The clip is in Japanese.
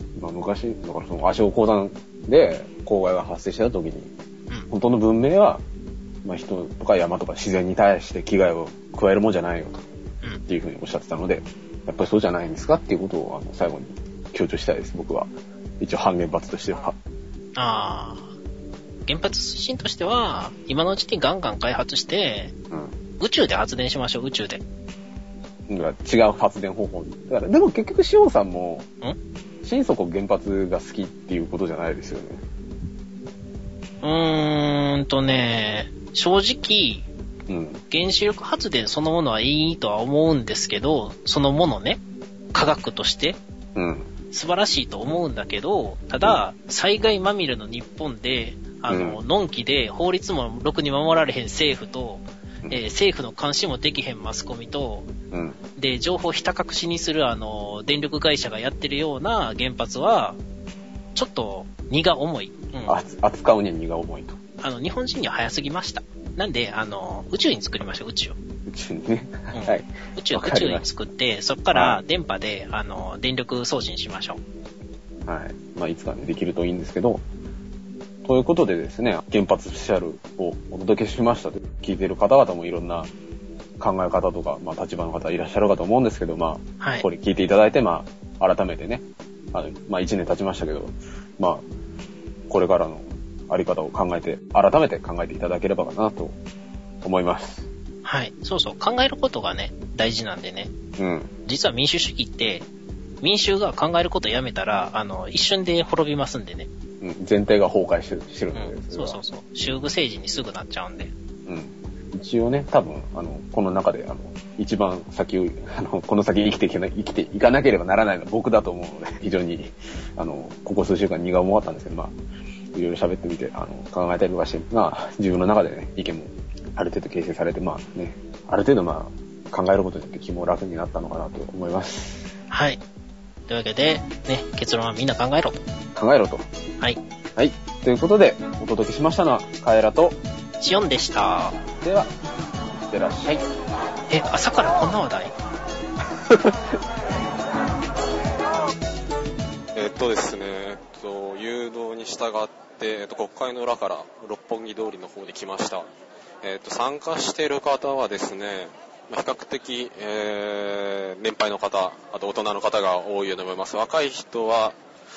うん。まあ昔、だからその足尾鉱山で公害が発生した時に、うん。本当の文明は、まあ、人とか山とか自然に対して危害を加えるもんじゃないよとうんっていうふうにおっしゃってたので、やっぱりそうじゃないんですかっていうことをあの最後に強調したいです、僕は。一応半原発としては。あー原発推進としては、今のうちにガンガン開発して、うん。宇宙で発電しましょう、宇宙で。だから違う発電方法に。だから、でも結局、シオンさんも、ん心底原発が好きっていうことじゃないですよね。うーんとね、正直、うん。原子力発電そのものはいいとは思うんですけど、そのものね、科学としてうん。素晴らしいと思うんだけど、ただ、災害まみれの日本で、あの、うのんきで法律もろくに守られへん政府と、うんえー政府の監視もできへんマスコミと、うん。で、情報をひた隠しにするあの、電力会社がやってるような原発は、ちょっと荷が重い。うん。あつ扱うには荷が重いと。あの、日本人には早すぎました。なんで、あの、宇宙に作りましょう、宇宙を。宇宙にねう。んはい。宇宙、わ宇かり宙まにし作って、そこから電波で、あの、電力送信しましょう。はい。まあ、いつかね、できるといいんですけど。ということでですね、原発スペシャルをお届けしましたと聞いてる方々もいろんな考え方とか、まあ、立場の方いらっしゃるかと思うんですけど、まはあ、いこ。れ聞いていただいて、まあ、改めてね、あの、まあ、1年経ちましたけど、まあ、これからのあり方を考えて、改めて考えていただければかなと思います。はい。そうそう。考えることがね、大事なんでね。うん。実は民主主義って、民衆が考えることをやめたら、あの、一瞬で滅びますんでね。うん前提が崩壊してしてるうんで、ん。れそはうそうそう。修具政治にすぐなっちゃうんで。うん一応ね、多分、あの、この中で、あの、一番先を、 あの、この先生きていけない、生きていかなければならないのは僕だと思うので、非常に、あの、ここ数週間荷が重かったんですけど、まあ、いろいろ喋ってみて、あの、考えたりとかして、まあ、自分の中でね、意見も、ある程度形成されて、まあね、ある程度まあ、考えることによって気も楽になったのかなと思います。はい。というわけで、ね、結論はみんな考えろと。考えろと。はい。はい。ということで、お届けしましたのは、カエラと、シオンでした。では、いってらっしゃい。え、朝からこんな話題えっとですね、えっと、誘導に従って、えっと、国会の裏から六本木通りの方に来ました。えっと、参加している方はですね、まあ比較的、えー、年配の方、あと大人の方が多いように思います。若い人は、